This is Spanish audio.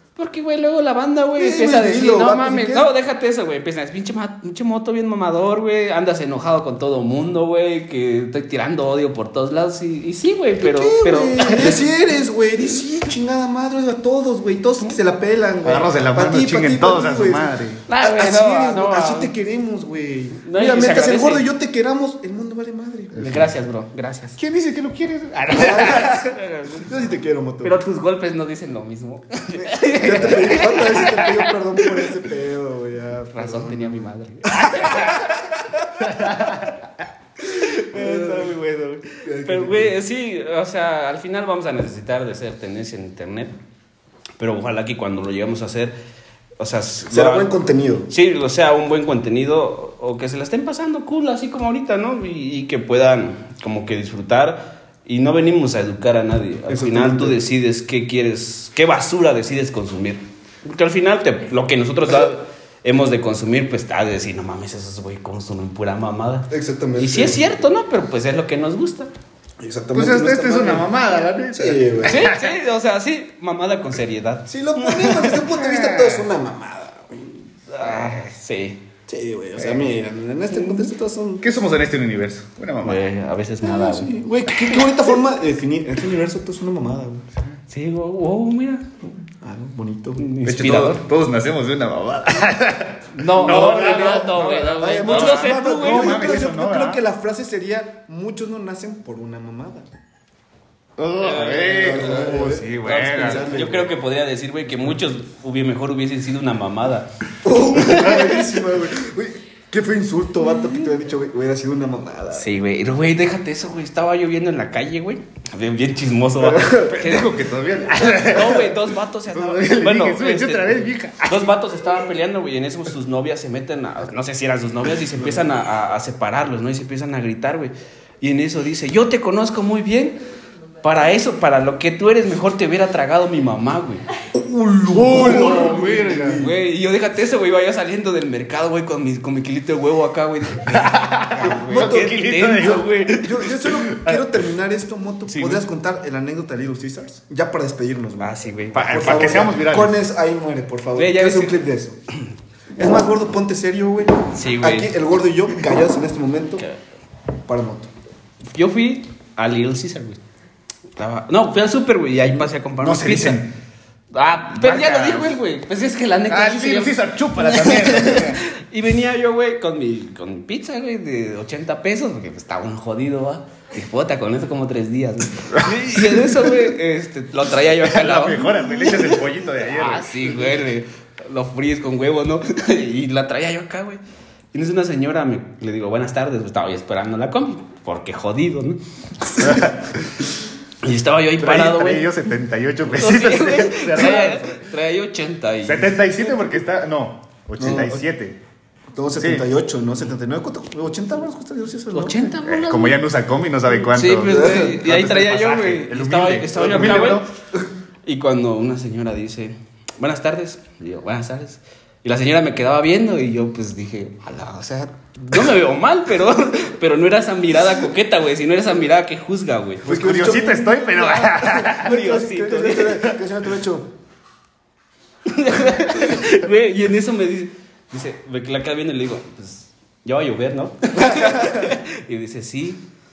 Porque, güey, luego la banda, güey, Sí, empieza a güey, decir, dilo, vato, no si mames, quieres". no, déjate eso, güey. Empieza a decir, pinche, ma- pinche moto bien mamador, güey, andas enojado con todo mundo, güey, que estoy tirando odio por todos lados. Y, y sí, güey, pero, ¿Qué, pero, güey? Así eres, güey. Di sí, chingada madre a todos, güey. Todos que se la pelan, güey. Agarros de la Pa' mano, ti, pa' chinguen ti, pa' todos ti, a su güey. madre. Ah, güey, así no, eres, no, güey. Así no. te queremos, güey. No, y Mira, que se mientras el agradece. gordo y yo te queramos, el mundo vale madre. güey. gracias, bro, gracias. ¿Quién dice que lo quieres? Ah, no. Yo sí te quiero, moto. Pero tus golpes no dicen lo mismo. Ya te pedí, otra vez te pido perdón por ese pedo, güey. ya, Razón perdón. tenía mi madre. Está muy bueno, güey. Pero, güey, sí, o sea, al final vamos a necesitar de ser tendencia en internet. Pero ojalá que cuando lo lleguemos a hacer, o sea, Será lo- buen contenido. Sí, o sea, un buen contenido o que se la estén pasando cool, así como ahorita, ¿no? Y, y que puedan como que disfrutar. Y no venimos a educar a nadie. Al final tú Exactamente. decides qué quieres, qué basura decides consumir. Porque al final te- lo que nosotros da- hemos de consumir, pues está de decir, no mames, esos güey consumen pura mamada. Exactamente. Y sí es cierto, ¿no? Pero pues es lo que nos gusta. Exactamente. Pues hasta esta Nuestra es una madre. mamada, la neta. Sí, güey. Sí, sí, o sea, sí, mamada con seriedad. Si lo ponemos desde un punto de vista, todo es una mamada, güey. Ah, sí. Sí, güey. O sea, mira, en este contexto todos son. ¿Qué somos en este universo? Una mamada. Güey, Eh, a veces nada, güey. Ah, Sí, Güey, qué, qué bonita forma de definir. En este universo todo es una mamada, güey. Sí, wow, wow, mira. Ah, bonito, güey. De hecho, Inspirador. todos, todos nacemos de una mamada. No, No, no, no, no, no, no, no, güey. No, güey. Vaya, No, muchos- no sé tú, no, güey. yo mames, creo- eso yo- no, yo creo ¿verdad? que la frase sería: Muchos no nacen por una mamada. Oh, Eh, güey. eh, Oh, eh, sí, güey. Vamos a pensando. pensarle, Yo creo que podría decir, güey, que muchos hubie- mejor hubiesen sido una mamada. ¡Oh! Buenísima, güey. Güey, qué fue insulto, vato, que te hubiera dicho, güey, hubiera sido una mamada. Sí, güey. Pero, güey, déjate eso, güey. Estaba lloviendo en la calle, güey. Bien, bien chismoso. va. Que dijo- Digo que todavía. No, güey, dos vatos se andaban. Todavía le Bueno, este, dije, "Súbete otra vez, vieja". Dos vatos estaban peleando, güey. y En eso sus novias se meten a. No sé si eran sus novias y se empiezan a, a- a separarlos, ¿no? Y se empiezan a gritar, güey. Y en eso dice: Yo te conozco muy bien. Para eso, para lo que tú eres, mejor te hubiera tragado mi mamá, güey. ¡Hola, verga! Güey, y yo déjate eso, güey, vaya saliendo del mercado, güey, con mi, con mi kilito de huevo acá, güey. Moto Qué kilito de intenso, huevo. güey. Yo, yo solo quiero terminar esto, Moto. Sí, ¿Podrías contar el anécdota de Little Caesars? Ya para despedirnos, güey. Ah, sí, güey. Pa- Por para que favor, seamos ya. virales. Con eso, ahí muere, por favor. Güey, ya Quiero hacer un ves que- clip de eso. Es más, gordo, ponte serio, güey. Sí, güey. Aquí el gordo y yo callados en este momento. Para moto. Yo fui a Little Caesar, güey. Estaba- No, fui al super, güey, y ahí pasé a comprar No una se pizza. dicen. Ah, pero ya lo Marcas. dijo él, güey. Pues es que la neta. Ah, sí, sí, yo- César, chúpala también. Y venía yo, güey, con mi con pizza, güey, de 80 pesos, porque pues, estaba un jodido, va. Dije, puta, con eso como tres días, güey. Y, y en eso, güey, este, lo traía yo acá al La lado. mejora, me le echas el pollito de ayer. Ah, sí, güey. le- Lo fríes con huevo, ¿no? y la traía yo acá, güey. Y entonces una señora me, le digo, buenas tardes, pues, estaba yo esperando la combi, porque jodido, ¿no? y estaba yo ahí Traía- parado, traía güey. yo 78 No, sí, pesitos. güey, eh. traía, cerrados. traía yo 80 y... 77 porque está. No, 87. Tengo 78, ¿no? 79, ¿cuánto? 80 baros cuesta Dios eso, ¿no? 80 Eh, bolas, como güey. ya no usa combi, no sabe cuánto. Sí, pues, güey, y ahí cuánto traía es el yo, pasaje, güey. el y Estaba, humilde, estaba el yo acá, humilde, güey. bro. Y cuando una señora dice, buenas tardes, y yo, buenas tardes. Y la señora me quedaba viendo y yo, pues, dije, ala, o sea, no me veo mal, pero, pero no era esa mirada coqueta, güey, sino era esa mirada que juzga, güey. Pues curiosito estoy, pero. Curiosito, güey. ¿Qué señora te lo he hecho? Güey, y en eso me dice, dice, me la queda viendo y le digo, pues ya va a llover, ¿no? y dice, sí.